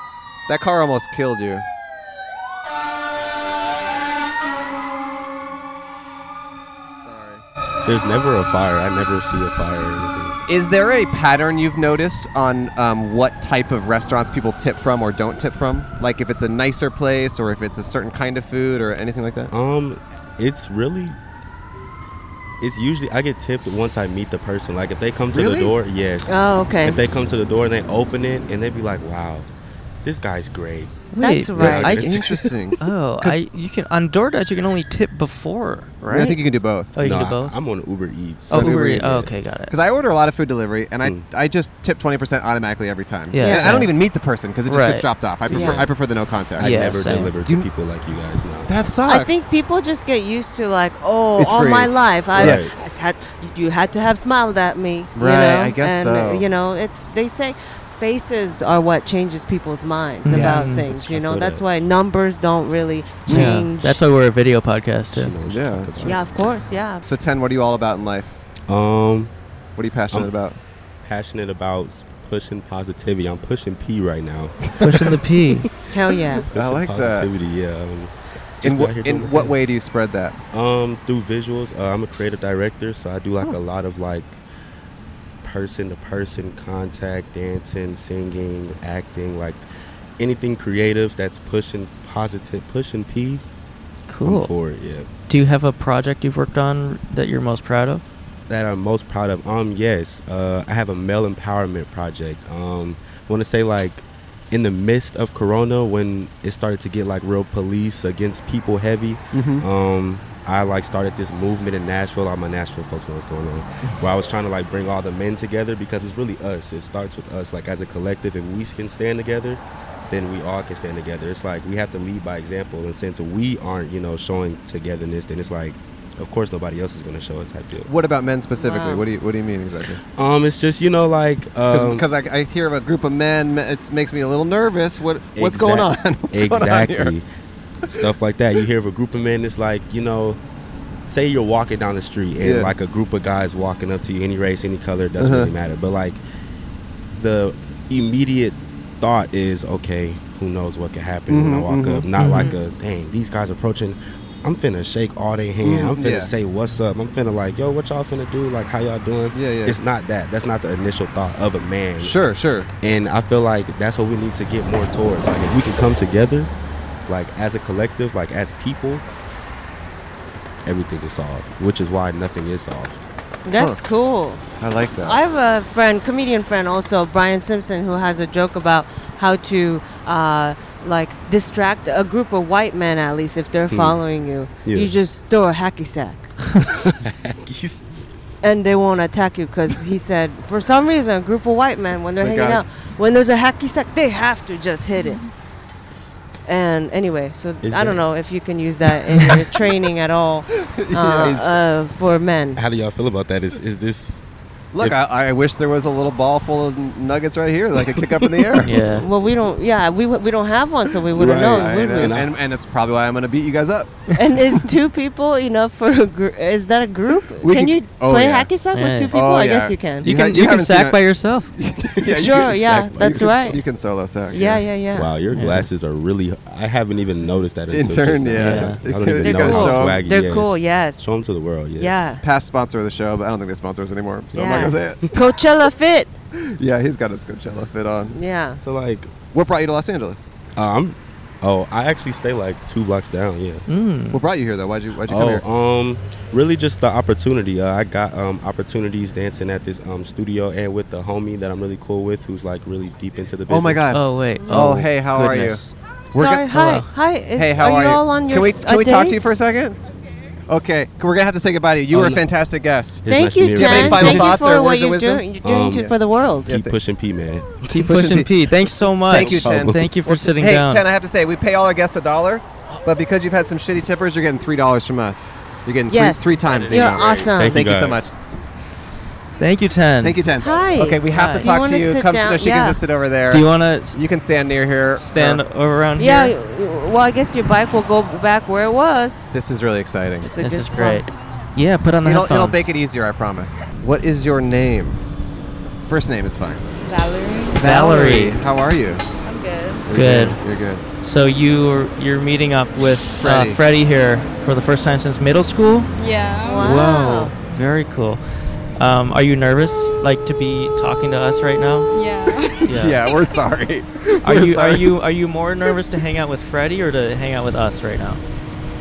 That car almost killed you. Sorry. There's never a fire. I never see a fire or anything. Is there a pattern you've noticed on um, what type of restaurants people tip from or don't tip from? Like if it's a nicer place or if it's a certain kind of food or anything like that? Um, it's really. It's usually I get tipped once I meet the person. Like if they come to Really? the door, yes. Oh, okay. If they come to the door and they open it and they be like, "Wow, this guy's great." That's Wait, right. I, It's- Interesting. oh, I you can on DoorDash you can only tip before, right? I think you can do both. oh, you can I- do both. I'm on Uber Eats. oh, Uber Uber. Eats. Eats. Oh, okay, got it. Because I order a lot of food delivery and I, Mm. I just tip 20% automatically every time. Yeah, And I don't same. even meet the person because it just gets Right. dropped off. I prefer, Yeah. I prefer the no contact. I Yeah, never same. deliver to You- people like you guys now. That sucks. I think people just get used to like, oh, It's all free. my life I Right. I s- had you had to have smiled at me. Right, You know? I guess and, uh, so. You know, it's they say faces are what changes people's minds about Yes. things. You I know, feel that's that. why numbers don't really Yeah, change. that's why we're a video podcast She too. knows Yeah, what that's she's yeah, of course, yeah. So, 10, what are you all about in life? talking about. Um, What are you passionate Um, about? passionate about s- pushing positivity. I'm pushing P right now. Pushing the P. Hell yeah. Pushing like that. positivity. Yeah. Um, just In, be what out here doing my in what thing. way do you spread that? Um, through visuals, uh, I'm a creative director, so I do like a lot of like person to person contact, dancing, singing, acting, like anything creative that's pushing positive, pushing P. Cool. I'm for it, yeah. Do you have a project you've worked on that you're most proud of? that I'm most proud of? Um, yes, uh, I have a male empowerment project. Um, I want to say like in the midst of Corona, when it started to get like real police against people heavy, Mhm. um, I like started this movement in Nashville. All my Nashville folks know what's going on. Where I was trying to like bring all the men together because it's really us. It starts with us, like as a collective. If we can stand together, then we all can stand together. It's like we have to lead by example. And since we aren't, you know, showing togetherness, then it's like, of course, nobody else is going to show it type deal. What about men specifically? Wow. What do you What do you mean exactly? Um, it's just you know like um, Because I, I hear of a group of men, it makes me a little nervous. What What's going exact- on? What's going on exactly, here? stuff like that. You hear of a group of men. It's like you know, say you're walking down the street and Yeah. like a group of guys walking up to you, any race, any color, it doesn't Uh-huh. really matter. But like the immediate thought is, okay, who knows what could happen when I Mhm, walk up? mhm. Not like a dang, these guys approaching. I'm finna shake all they hand. I'm finna Mm-hmm, Yeah. say what's up. I'm finna like, yo, what y'all finna do? Like, how y'all doing? Yeah, yeah. It's not that. That's not the initial thought of a man. Sure, sure. And I feel like that's what we need to get more towards. Like if we can come together, like as a collective, like as people, everything is solved. Which is why nothing is solved. That's cool. I like that. I have a friend, comedian friend also, Brian Simpson, who has a joke about how to uh, like distract a group of white men at least if they're following you. Hmm. Yeah. You just throw a hacky sack. And they won't attack you because he said, for some reason, a group of white men, when they're They hanging gotta- out, when there's a hacky sack, they have to just hit it. And anyway, so Is I don't that- know if you can use that in your training at all uh, uh, for men. How do y'all feel about that? Is is this Look, If- I, I wish there was a little ball full of n- nuggets right here that I could kick up in the air. Yeah. Well, we don't. Yeah, we, w- we don't have one, so we wouldn't Right, know, I would know. we? And, and, and it's probably why I'm going to beat you guys up. And is two people enough for a group? Is that a group? We can, can- you oh, play yeah. hacky sack Yeah. with two people? Oh, I yeah. guess you can. You You ha- can you you can haven't seen sack it. by yourself. Yeah, you Sure, can yeah, sack- that's you can- right. You can solo sack. yeah, yeah, yeah. wow, your glasses are really I haven't even noticed that until Intern, just now. yeah. I don't You even They're know cool. how swaggy They're yeah, it's- cool. Yes. Show them to the world, yeah. Yeah. Past sponsor of the show, but I don't think they sponsor us anymore, so I'm not Yeah. going to say Coachella fit. it. yeah, he's got his Coachella fit on. Yeah. So like What brought you to Los Angeles? uh, I'm oh, I actually stay like two blocks down, yeah. Mm. What brought you here, though? Why'd you, why'd you come Oh, here? um, really just the opportunity. Uh, I got um, opportunities dancing at this um, studio and with the homie that I'm really cool with, who's like really deep into the business. oh, my God. Oh wait. Oh, hey, how are you? goodness. We're Sorry. go- hi. hello. Hi. Is, hey, how are are, you all on your? Can we, a can we talk to date? you for a second? Okay, we're going to have to say goodbye to you. You Oh, were a no. fantastic guest. It's Thank nice to you, meet everybody. Dan. Final Thank you thoughts or for what words of you're wisdom? doing. You're doing Um, to, for the world. Yeah, Keep th- pushing P, man. Keep Pushing pushing P. P. Thanks so much. Thank you, Chen. Thank you for Well, sitting hey, down. Chen, I have to say, we pay all our guests a dollar, but because you've had some shitty tippers, you're getting three dollars from us. You're getting Yes. three, three times the You're amount. awesome. Thank Thank, you, you, so much. guys. Thank you, Chen. Thank you, Chen. Hi. Okay, we have Hi. to You talk to wanna you. sit Come, down? No, she Yeah. can just sit over there. Do you want to you can stand near here. stand Her. over around yeah. here? y- y- Well, I guess your bike will go back where it was. This is really exciting. It's a This good is spot. great. Yeah, put on the It'll, headphones. it'll make it easier, I promise. What is your name? First name is fine. Valerie, Valerie. How are you? I'm good. You're Good. You're good. So you you're meeting up with Freddie. Uh, Freddie here for the first time since middle school. Yeah. Wow. Whoa, very cool. Um, are you nervous, like to be talking to us right now? Yeah. Yeah, we're sorry. Are We're you are sorry. you are you more nervous to hang out with Freddie or to hang out with us right now?